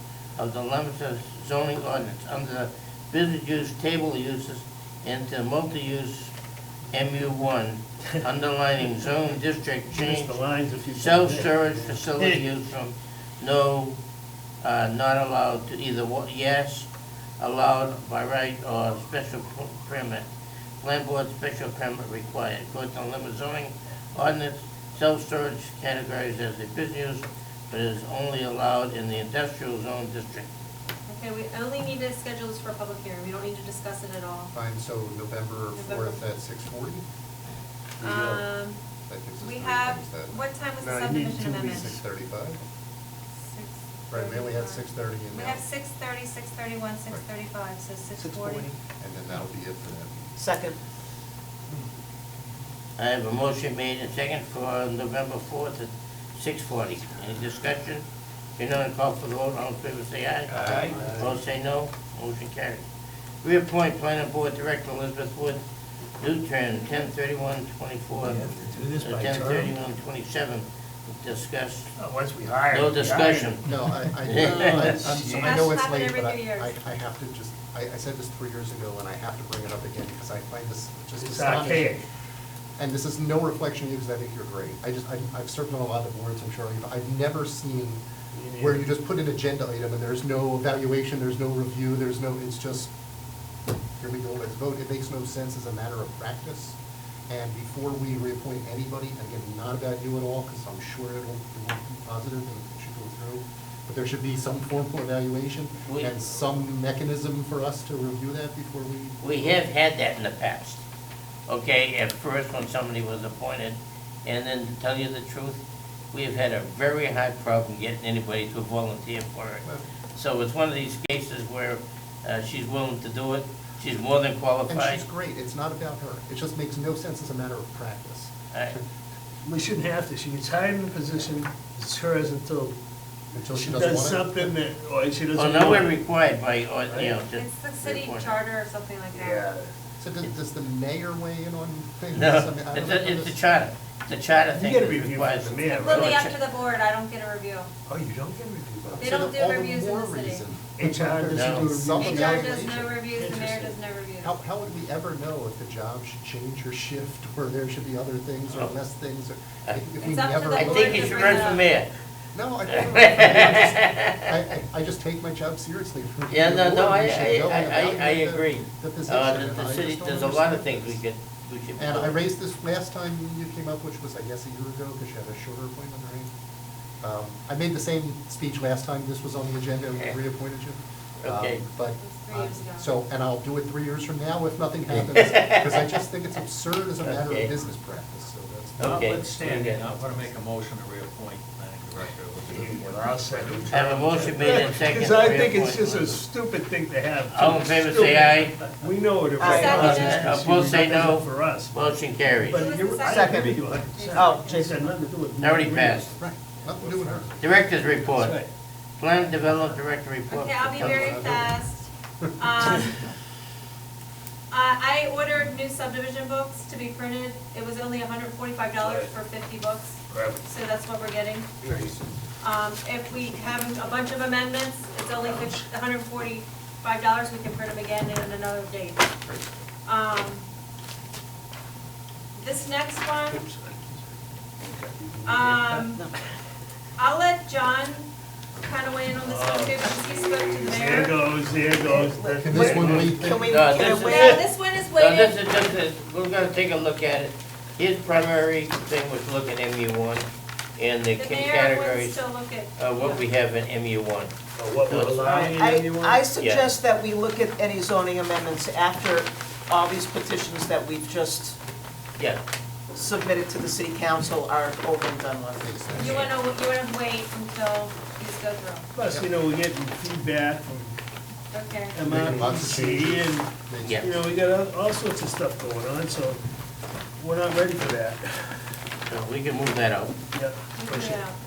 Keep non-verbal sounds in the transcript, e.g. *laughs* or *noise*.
of the Lummester zoning ordinance under business use table of uses into multi-use MU one underlining zone district Finish change the lines if you. can. self-storage facility use from no, uh, not allowed to either wa- yes, allowed by right or special p- permit. Land board special permit required. According to Lima zoning ordinance, self-storage categorized as a business, but is only allowed in the industrial zone district. Okay, we only need to schedule this for a public hearing, we don't need to discuss it at all. Fine, so November November. fourth at six forty? Um, we have, what time was the subdivision amendment? Six thirty-five, Six right, we only had thirty-five. six thirty and We now, have six thirty, six thirty-one, six thirty-five, so six forty. and then that'll be it for that. Second. I have a motion made and second for November fourth at six forty. Any discussion? If none, call for the vote, all in favor say aye. Aye. Opposed say no, motion carried. Reappoint planning board director Elizabeth Wood, new term, ten thirty-one twenty-four. Uh, We have to do this by Ten term. thirty-one twenty-seven, discuss, Uh, Once we hire. no we hire. discussion. No, I, *laughs* I, I, I'm so- I know That's it's happened late, every but I, few years. I I have to just, I, I said this three years ago, and I have to bring it up again, because I find this just It's astonishing. archaic. And this is no reflection of you, because I think you're great. I just, I, I've served on a lot of boards, I'm sure, but I've never seen Me where you neither. just put an agenda item, and there's no evaluation, there's no review, there's no, it's just, here we go, let's vote. It makes no sense as a matter of practice. And before we reappoint anybody, and again, not about you at all, because I'm sure it'll, it will be positive and it should go through, but there should be some formal evaluation We- and some mechanism for us to review that before we. We have had that in the past, okay? At first, when somebody was appointed, and then to tell you the truth, we have had a very high problem getting anybody to volunteer for it. So it's one of these cases where uh, she's willing to do it, she's more than And qualified. she's great, it's not about her, it just makes no sense as a matter of practice. I- We shouldn't have to, she gets hired in a position, it's hers until Until she she doesn't does want it. something that, or she doesn't Well, want. now we're required by, or, you know, to. It's the city report. charter or something like Yeah. that. So does, does the mayor weigh in on things? No, I mean, I it's, a- don't know it's the this- charter, the charter You thing gotta that review requires. the mayor, them. right? Completely up to the board, I don't get a review. Oh, you don't get reviewed by They So don't do then all the reviews in the more city. reason. HR doesn't No. do reviews. Some HR does no evaluation. reviews, the mayor does no reviews. How, how would we ever know if the job should change or shift, or there should be other things, or Oh. less things, or Uh, if if we It's up to never. the I look- think you should run for mayor. *laughs* No, I, don't. I, just- I, I- I just take my job seriously. Yeah, no, no, I, We should I, go I, and I- I evaluate the- agree. The position. Uh, the, the I city, just don't there's a lot of understand things we this. could, we should. And do. I raised this last time you came up, which was, I guess, a year ago, because you had a shorter appointment, right? Um, I made the same speech last time this was on the agenda, and Okay. we reappointed you. Um, Okay. It But, was three uh, years ago. so, and I'll do it three years from now *laughs* if nothing happens, because I just think it's absurd as a matter Okay. of business practice, so that's. Okay. Notwithstanding, I'm gonna make a motion to reappoint planning director Elizabeth Wood. I'll second. I have a motion made and seconded. Because I think it's just a stupid thing to have. All in favor, say Stupid. We know it. I'll second it. Opposed, say no. For us. Motion carries. But you're, I Second. agree with you a hundred percent. Oh, It's Jason. got nothing to do with. Already passed. Right, nothing doing her. Director's report. That's right. Plan develop director report. Okay, I'll be for very council. fast. Um, uh, I ordered new subdivision books to be printed. It was only hundred forty-five dollars for fifty books, Grab it. so that's what we're getting. Um, If we have a bunch of amendments, it's only hundred forty-five dollars. We can print them again in another date. Um, This next one, um, I'll let John kind of weigh in on this one too, because he spoke to the There mayor. goes, there goes. the- Can this one lead? Can we, No, can this we, Now, this one is So weighted this is just, a- we're gonna take a look at it. His primary thing was look at MU one and the The mayor wants categories, to look at. uh, what we have in MU one. Or Oh, What we're allowing I, anyone. I suggest that we look at any zoning amendments after all these petitions that we've just Yeah, submitted to the city council are over and done with. Makes sense. You wanna, you wanna wait until these go through, Plus, you know, we're getting feedback from okay? Making lots of MRPC changes. and Makes- Yeah. You know, we got all- all sorts of stuff going on, so we're not ready for that. so we can move that out. Yep. Yeah.